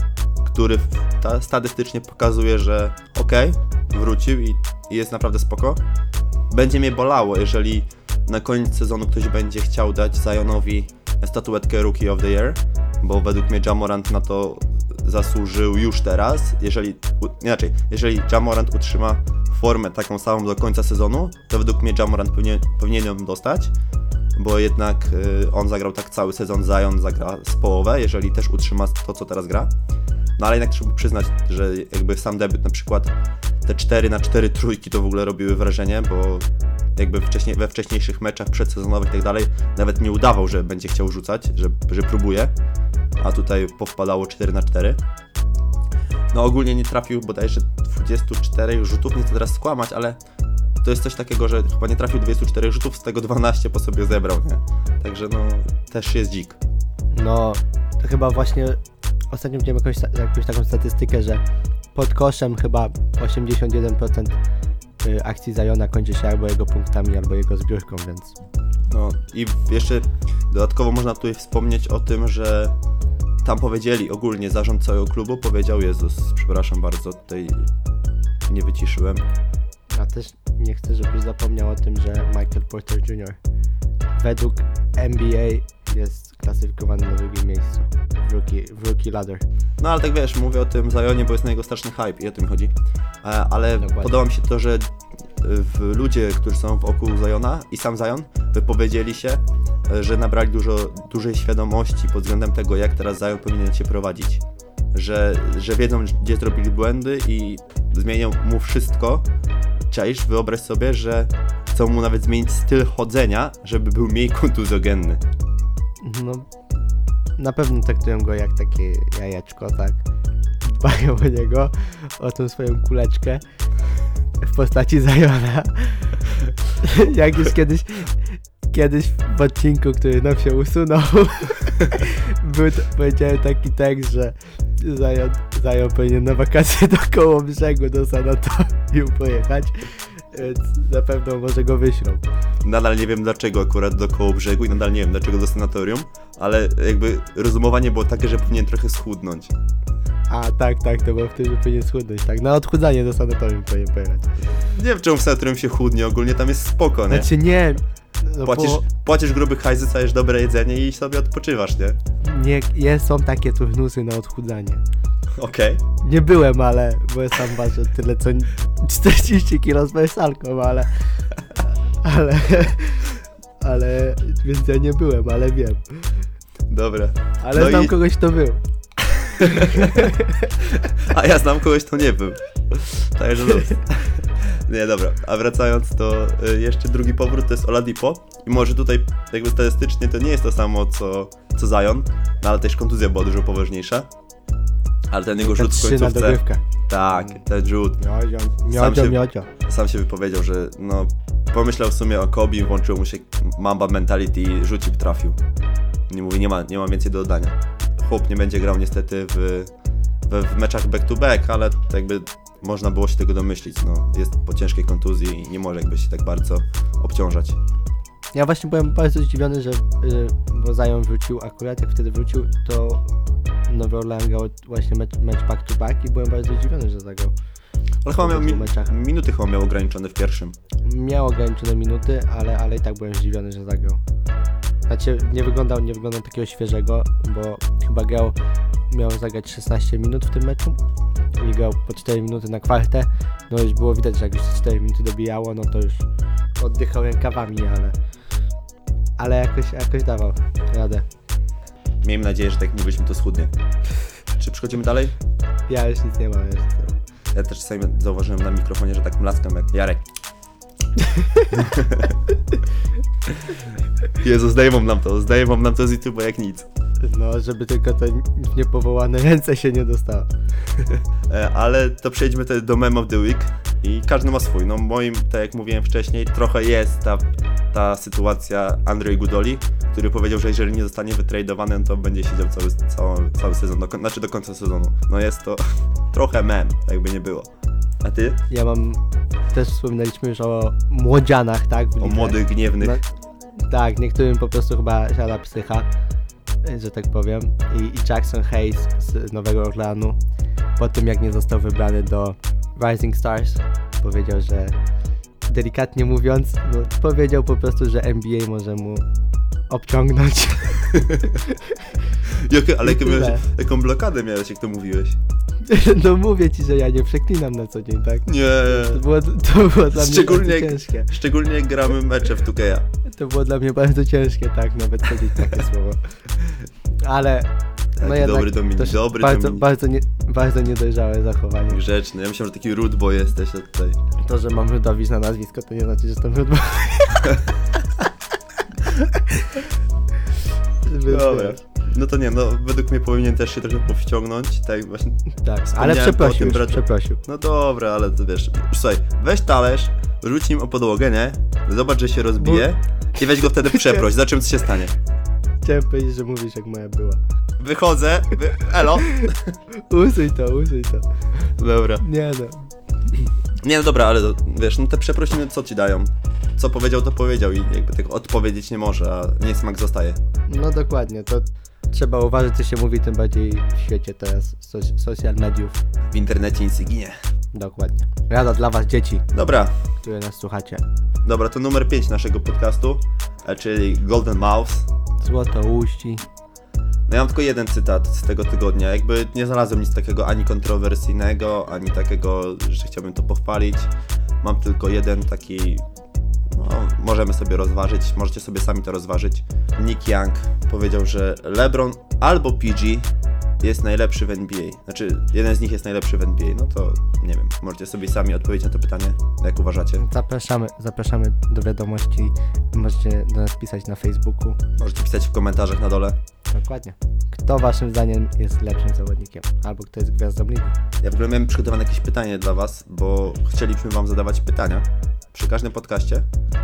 który ta, statystycznie pokazuje, że okej, wrócił i, i jest naprawdę spoko. Będzie mnie bolało, jeżeli na koniec sezonu ktoś będzie chciał dać Zajonowi statuetkę Rookie of the Year, bo według mnie Jamorant na to zasłużył już teraz. Jeżeli, inaczej, jeżeli Jamorant utrzyma formę taką samą do końca sezonu, to według mnie Jamorant powinien, powinien ją dostać, bo jednak y, on zagrał tak cały sezon, Zion zagra z połowę, jeżeli też utrzyma to, co teraz gra. No ale jednak trzeba przyznać, że jakby sam debiut na przykład te 4 na 4 trójki to w ogóle robiły wrażenie, bo jakby wcześniej, we wcześniejszych meczach przedsezonowych i tak dalej nawet nie udawał, że będzie chciał rzucać, że, że próbuje, a tutaj powpadało 4 na 4 no ogólnie nie trafił bodajże 24 rzutów, nie chcę teraz skłamać, ale to jest coś takiego, że chyba nie trafił 24 rzutów, z tego 12 po sobie zebrał, nie? Także no, też jest dzik. No, to chyba właśnie ostatnio widziałem jakąś, jakąś taką statystykę, że pod koszem chyba 81% y, akcji Zajona kończy się albo jego punktami, albo jego zbiórką, więc No i jeszcze dodatkowo można tutaj wspomnieć o tym, że tam powiedzieli ogólnie zarząd całego klubu powiedział, Jezus, przepraszam bardzo, tutaj nie wyciszyłem. A też nie chcę, żebyś zapomniał o tym, że Michael Porter Jr. według NBA jest klasyfikowany na drugim miejscu w rookie, w rookie ladder. No ale tak wiesz, mówię o tym Zajonie, bo jest na jego straszny hype i o tym chodzi. E, ale Dokładnie. podoba mi się to, że w ludzie, którzy są wokół Zajona i sam Zajon wypowiedzieli się, e, że nabrali dużo dużej świadomości pod względem tego, jak teraz Zajon powinien się prowadzić. że, że wiedzą, gdzie zrobili błędy i zmienią mu wszystko. Czaisz, wyobraź sobie, że chcą mu nawet zmienić styl chodzenia, żeby był mniej kontuzjogenny. No, na pewno traktują go jak takie jajeczko, tak? Dbają o niego, o tą swoją kuleczkę w postaci Zajona. jak już kiedyś, kiedyś w odcinku, który nam się usunął, był, powiedziałem taki tekst, że Zajon, Zajon powinien na wakacje do koło brzegu, do sanatorium pojechać, więc na pewno może go wyślą. Nadal nie wiem dlaczego akurat do koło brzegu i nadal nie wiem dlaczego do sanatorium, ale jakby rozumowanie było takie, że powinien trochę schudnąć. A, tak, tak, to było w tym, że powinien schudnąć, tak. Na odchudzanie do sanatorium powinien pojechać. Nie wiem czemu w sanatorium się chudnie, ogólnie tam jest spoko, nie? Znaczy nie, no Płacisz, bo płacisz gruby hajs, dostajesz dobre jedzenie i sobie odpoczywasz, nie? nie, jest, są takie turnusy na odchudzanie. Okej. Nie byłem, ale, bo ja sam ważę tyle co 40 kg z wersalką, ale, ale, ale, więc ja nie byłem, ale wiem. Dobra. Ale No znam i- kogoś, kto był. A ja znam kogoś, kto nie był. Także luz. Nie, dobra. A wracając, to y, jeszcze drugi powrót to jest Oladipo. I może tutaj jakby statystycznie to nie jest to samo, co, co Zion, no ale też kontuzja była dużo poważniejsza. Ale ten jego rzut w końcówce... Tak, ten rzut. Miodzio, Sam miodzio, się- miodzio. Sam się wypowiedział, że no... Pomyślał w sumie o Kobe, włączyło mu się Mamba mentality i rzucił, trafił. Nie mówi, nie ma, nie ma więcej do dodania. Chłop nie będzie grał niestety w, w, w meczach back to back, ale jakby można było się tego domyślić. No, jest po ciężkiej kontuzji i nie może jakby się tak bardzo obciążać. Ja właśnie byłem bardzo zdziwiony, że, że bo Zion wrócił akurat, jak wtedy wrócił, to Nowy Orleans grał właśnie mecz, mecz back to back i byłem bardzo zdziwiony, że zagrał. Ale chyba miał W mi, meczach. minuty chyba miał ograniczone w pierwszym. Miał ograniczone minuty, ale, ale i tak byłem zdziwiony, że zagrał. Znaczy, nie wyglądał, nie wyglądał takiego świeżego, bo chyba grał, miał zagrać 16 minut w tym meczu i grał po 4 minuty na kwartę. No już było widać, że jak już te 4 minuty dobijało, no to już oddychał rękawami, ale ale jakoś, jakoś dawał radę. Miejmy nadzieję, że tak jak mówiliśmy to schudnie. Czy przechodzimy dalej? Ja już nic nie mam. Już nic nie mam. Ja też czasami zauważyłem na mikrofonie, że tak mlaskam jak Jarek. Jezu, zdejmą nam to, zdejmą nam to z YouTube'a jak nic. No, żeby tylko te w niepowołane ręce się nie dostało. E, ale to przejdźmy do Meme of the Week i każdy ma swój. No moim, tak jak mówiłem wcześniej, trochę jest ta, ta sytuacja Andrzej Gudoli, który powiedział, że jeżeli nie zostanie wytradowany, to będzie siedział cały, cały, cały sezon, do, znaczy do końca sezonu. No jest to trochę mem, jakby nie było. A ty? Ja mam, też wspominaliśmy już o młodzianach, tak? O młodych, gniewnych. No, tak, niektórym po prostu chyba siada psycha, że tak powiem. I, I Jackson Hayes z Nowego Orleanu, po tym jak nie został wybrany do Rising Stars, powiedział, że delikatnie mówiąc, no, powiedział po prostu, że NBA może mu obciągnąć. Jakie, ale Tyle. miałeś, jaką blokadę miałeś, jak to mówiłeś? no mówię ci, że ja nie przeklinam na co dzień, tak? Nie. To było, to było dla mnie Szczególnie bardzo jak- ciężkie. Szczególnie jak gramy mecze w 2K. To było dla mnie bardzo ciężkie, tak, nawet powiedzieć takie słowo. Ale no Taki dobry Dominik, też dobry bardzo, Dominik. bardzo, nie, bardzo niedojrzałe zachowanie. Grzeczny. Ja myślałem, że taki rude boy jesteś a tutaj. To, że mam Rudowicz na nazwisko, to nie znaczy, że jestem Rudowicz. Dobra. No to nie, no według mnie powinien też się trochę powściągnąć, tak właśnie. Tak, ale przeprosił, tym, przeprosił. No dobra, ale to wiesz, słuchaj, weź talerz, rzuć nim o podłogę, nie? Zobacz, że się rozbije i weź go wtedy przeproś, za czym co się stanie. Chciałem powiedzieć, że mówisz jak moja była. Wychodzę, wy... elo. Usuj to, usuj to. Dobra. Nie no. Nie, no dobra, ale to, wiesz, no te przeprosiny co ci dają? Co powiedział, to powiedział i jakby tego odpowiedzieć nie może, a niesmak zostaje. No dokładnie, to trzeba uważać, co się mówi, tym bardziej w świecie teraz so- social mediów. W internecie nic nie ginie. Dokładnie. Rada dla was, dzieci, Dobra, które nas słuchacie. dobra, to numer 5 naszego podcastu, e, czyli Golden Mouse. Złoto uści. No ja mam tylko jeden cytat z tego tygodnia. Jakby nie znalazłem nic takiego ani kontrowersyjnego, ani takiego, że chciałbym to pochwalić. Mam tylko jeden taki. No, możemy sobie rozważyć, możecie sobie sami to rozważyć. Nick Young powiedział, że LeBron albo PG jest najlepszy w NBA? Znaczy, jeden z nich jest najlepszy w NBA, no to nie wiem, możecie sobie sami odpowiedzieć na to pytanie, jak uważacie. Zapraszamy, zapraszamy do wiadomości. Możecie do nas pisać na Facebooku. Możecie pisać w komentarzach na dole. Dokładnie. Kto waszym zdaniem jest lepszym zawodnikiem? Albo kto jest gwiazdą ligi? Ja w ogóle miałem przygotowane jakieś pytanie dla was, bo chcieliśmy wam zadawać pytania przy każdym podcaście.